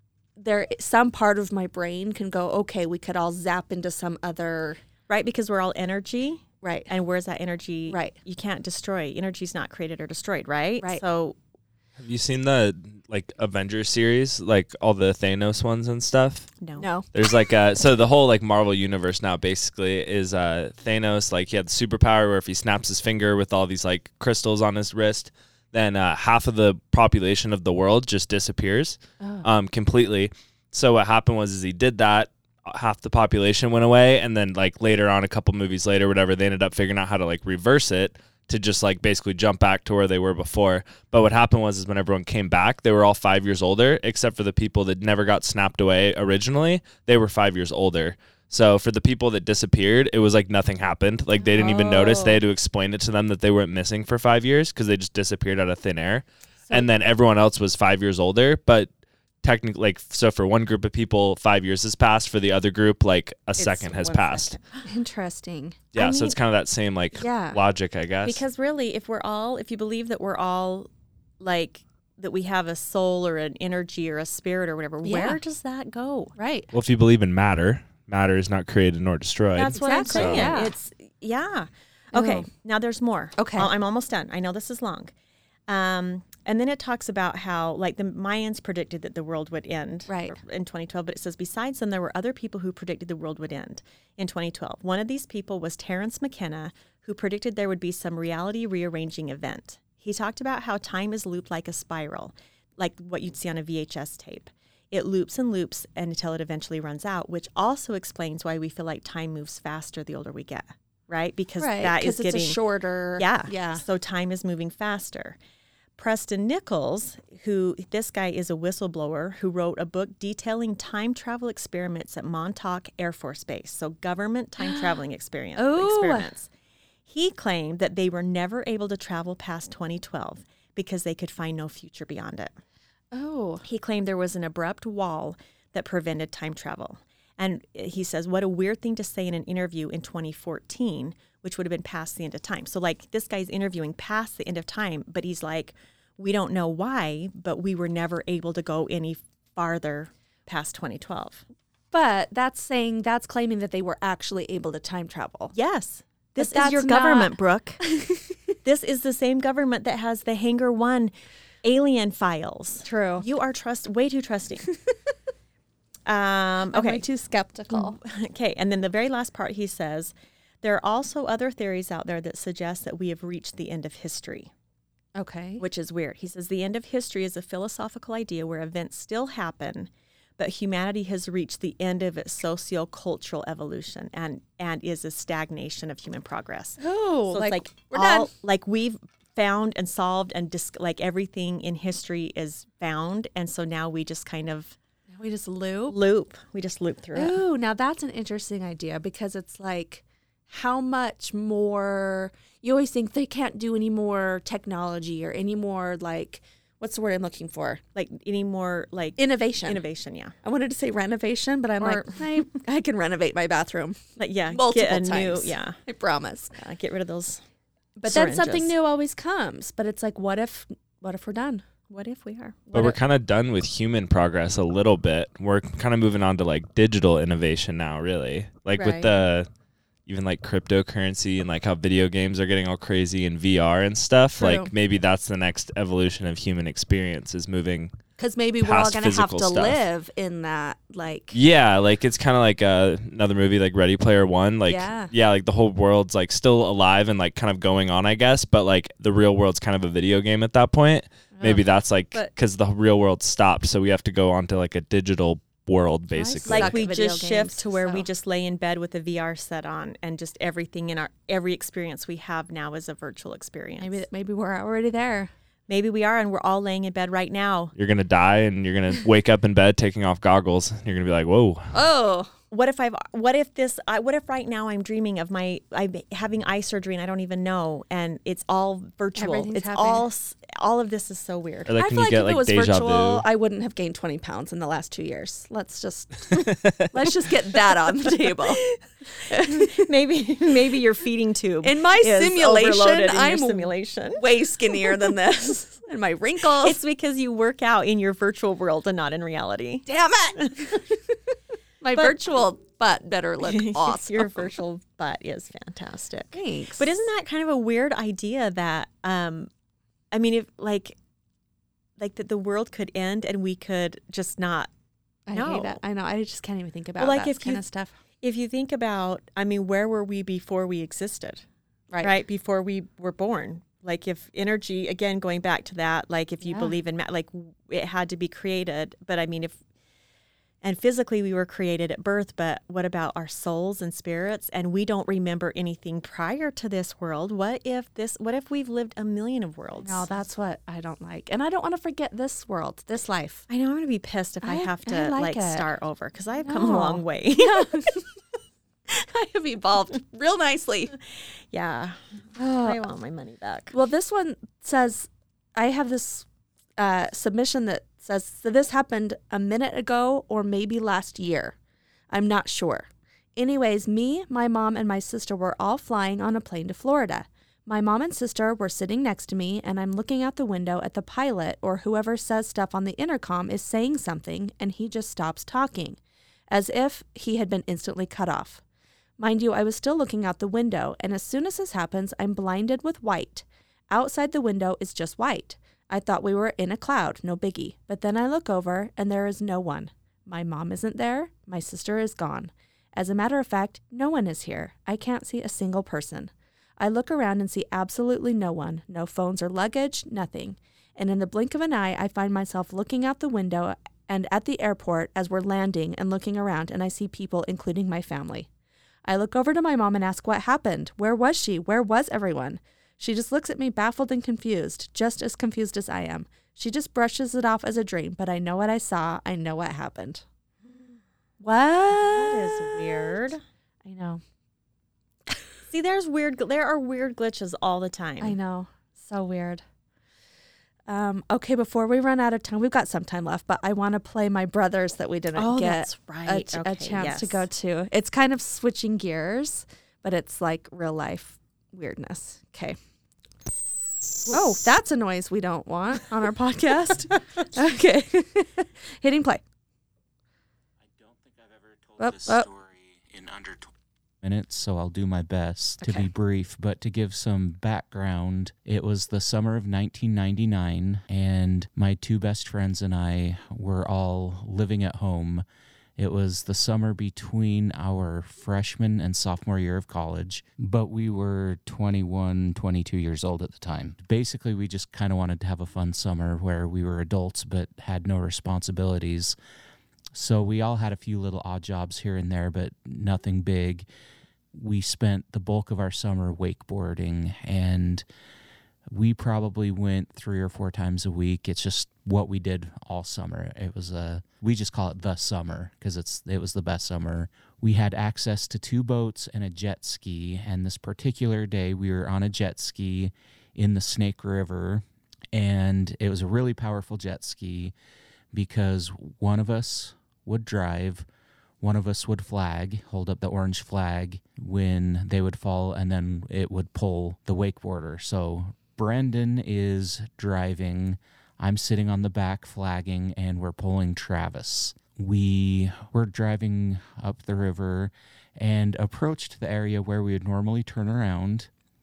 there some part of my brain can go, okay, we could all zap into some other Right, because we're all energy Right. And where's that energy? Right. You can't destroy. Energy's not created or destroyed, right? Right. So Have you seen the like Avengers series, like all the Thanos ones and stuff? no. No. There's like uh so the whole like Marvel universe now basically is uh Thanos like he had the superpower where if he snaps his finger with all these like crystals on his wrist, then uh, half of the population of the world just disappears um completely. So what happened was is he did that half the population went away and then like later on a couple movies later whatever they ended up figuring out how to like reverse it to just like basically jump back to where they were before but what happened was is when everyone came back they were all five years older except for the people that never got snapped away originally they were five years older so for the people that disappeared it was like nothing happened like they didn't even notice they had to explain it to them that they weren't missing for five years because they just disappeared out of thin air and then everyone else was five years older but technically like so for one group of people five years has passed for the other group like a second has one passed second. Interesting. yeah I so it's kind of that same like Yeah. logic i guess Because really, if we're all, if you believe that we're all like, that we have a soul or an energy or a spirit or whatever, Yeah. where does that go? Right. well if you believe in matter matter is not created nor destroyed That's what I'm Exactly. saying. Yeah. It's yeah. Okay. Ew. Now there's more. Okay. I'll- I'm almost done. I know this is long. Um, and then it talks about how like the Mayans predicted that the world would end Right. in 2012, but it says besides them there were other people who predicted the world would end in 2012. One of these people was Terrence McKenna, who predicted there would be some reality rearranging event. He talked about how time is looped like a spiral, like what you'd see on a VHS tape. It loops and loops until it eventually runs out, which also explains why we feel like time moves faster the older we get, right? Because Right. that is Because it's getting a shorter. yeah. Yeah. So time is moving faster. Preston Nichols, who this guy is a whistleblower who wrote a book detailing time travel experiments at Montauk Air Force Base. So government time traveling experience Ooh. experiments. He claimed that they were never able to travel past 2012 because they could find no future beyond it. Oh. He claimed there was an abrupt wall that prevented time travel. And he says, what a weird thing to say in an interview in 2014, which would have been past the end of time. So, like, this guy's interviewing past the end of time, but he's like, we don't know why, but we were never able to go any farther past 2012. But that's saying that's claiming that they were actually able to time travel. Yes. This But is your that's not- government, Brooke. this is the same government that has the Hangar One alien files. True. You are trust way too trusting. um, I'm okay. way too skeptical. Okay, and then the very last part he says, there are also other theories out there that suggest that we have reached the end of history, Okay. which is weird. He says the end of history is a philosophical idea where events still happen, but humanity has reached the end of its socio-cultural evolution and and is a stagnation of human progress. Oh, so it's like we're all, done. like we've found and solved and dis- like everything in history is found and so now we just kind of Now we just loop. loop we just loop through it Ooh, now that's an interesting idea because it's like how much more you always think they can't do any more technology or any more like what's the word I'm looking for? like any more like Innovation. innovation yeah I wanted to say renovation, but I'm like, Or- I, I can renovate my bathroom Like yeah, multiple get a times. new yeah, I promise. yeah, get rid of those. But then something syringes. new always comes. But it's like, what if, what if we're done? What if we are? but What we're if- kind of done with human progress a little bit we're kind of moving on to like digital innovation now really like Right. with the even like cryptocurrency and like how video games are getting all crazy and vr and stuff True. like maybe that's the next evolution of human experience is moving Because maybe we're all Past going to have to physical stuff. live in that. Like, Yeah, like it's kind of like uh, another movie like Ready Player One. Like Yeah. yeah. like the whole world's like still alive and like kind of going on, I guess. But like the real world's kind of a video game at that point. Uh-huh. Maybe that's like But- because the real world stopped, so we have to go on to like a digital world basically. suck like we at video just games, shift to where we so. just lay in bed with a VR set on, and just everything in our every experience we have now is a virtual experience. maybe, maybe we're already there. Maybe we are, and we're all laying in bed right now. you're gonna die and you're gonna wake up in bed taking off goggles. You're gonna be like, whoa. Oh, What if I've? What if this? I, what if right now I'm dreaming of my I'm having eye surgery and I don't even know, and it's all virtual. Everything's It's happening. all s- all of this is so weird. Or like I when feel you like get if like it was deja virtual, vu. I wouldn't have gained 20 pounds in the last two years. Let's just let's just get that on the table. maybe maybe your feeding tube In my is simulation, overloaded in your I'm- simulation. Way skinnier than this, and my wrinkles. It's because you work out in your virtual world and not in reality. Damn it! my virtual butt better look awesome. Your virtual butt is fantastic. Thanks. But isn't that kind of a weird idea that um I mean if like like that the world could end and we could just not I No. hate it. I know. I just can't even think about like, that if kind you- of stuff. if you think about I mean where were we before we existed? Right. right before we were born like if energy again going back to that like if you Yeah. believe in ma- like w- it had to be created but i mean if and physically we were created at birth but what about our souls and spirits and we don't remember anything prior to this world what if this what if we've lived a million of worlds No, that's what I don't like, and I don't want to forget this world, this life. i know i'm gonna be pissed if i, I- have I to like like, it. start over because i've come a long No. way I have evolved real nicely. yeah i Oh, want my money back Well, this one says, I have this uh, submission that says, so this happened a minute ago or maybe last year. I'm not sure. Anyways, me, my mom, and my sister were all flying on a plane to Florida. My mom and sister were sitting next to me, and I'm looking out the window at the pilot or whoever says stuff on the intercom is saying something, and he just stops talking, as if he had been instantly cut off. Mind you, I was still looking out the window, and as soon as this happens, I'm blinded with white. Outside the window is just white. I thought we were in a cloud, no biggie. But then I look over, and there is no one. My mom isn't there. My sister is gone. As a matter of fact, no one is here. I can't see a single person. I look around and see absolutely no one no phones or luggage, nothing. And in the blink of an eye, I find myself looking out the window and at the airport as we're landing and looking around, and I see people, including my family. I look over to my mom and ask what happened. Where was she? Where was everyone? She just looks at me baffled and confused, just as confused as I am. She just brushes it off as a dream, but I know what I saw. I know what happened. What? that is weird I know. see there's weird gl- there are weird glitches all the time I know. So weird. Um, okay, before we run out of time, we've got some time left, but I want to play my brothers that we didn't Oh, get that's a, right. ch- a Okay, chance to yes. go to. It's kind of switching gears, but it's like real life weirdness. Okay. Oh, that's a noise we don't want on our podcast. okay. Hitting play. I don't think I've ever told Up, this up. story in under 20 minutes, so I'll do my best to Okay. be brief, but to give some background, it was the summer of 1999, and my two best friends and I were all living at home. It was the summer between our freshman and sophomore year of college, but we were 21, 22 years old at the time. Basically, we just kind of wanted to have a fun summer where we were adults but had no responsibilities. So we all had a few little odd jobs here and there, but nothing big. We spent the bulk of our summer wakeboarding and we probably went three or four times a week. It's just what we did all summer. It was a we just call it the summer because it's it was the best summer. We had access to two boats and a jet ski, and this particular day we were on a jet ski in the Snake River, and it was a really powerful jet ski because one of us would drive, one of us would flag, hold up the orange flag when they would fall, and then it would pull the wakeboarder. So Brandon is driving, I'm sitting on the back flagging, and we're pulling Travis. We were driving up the river and approached the area where we would normally turn around,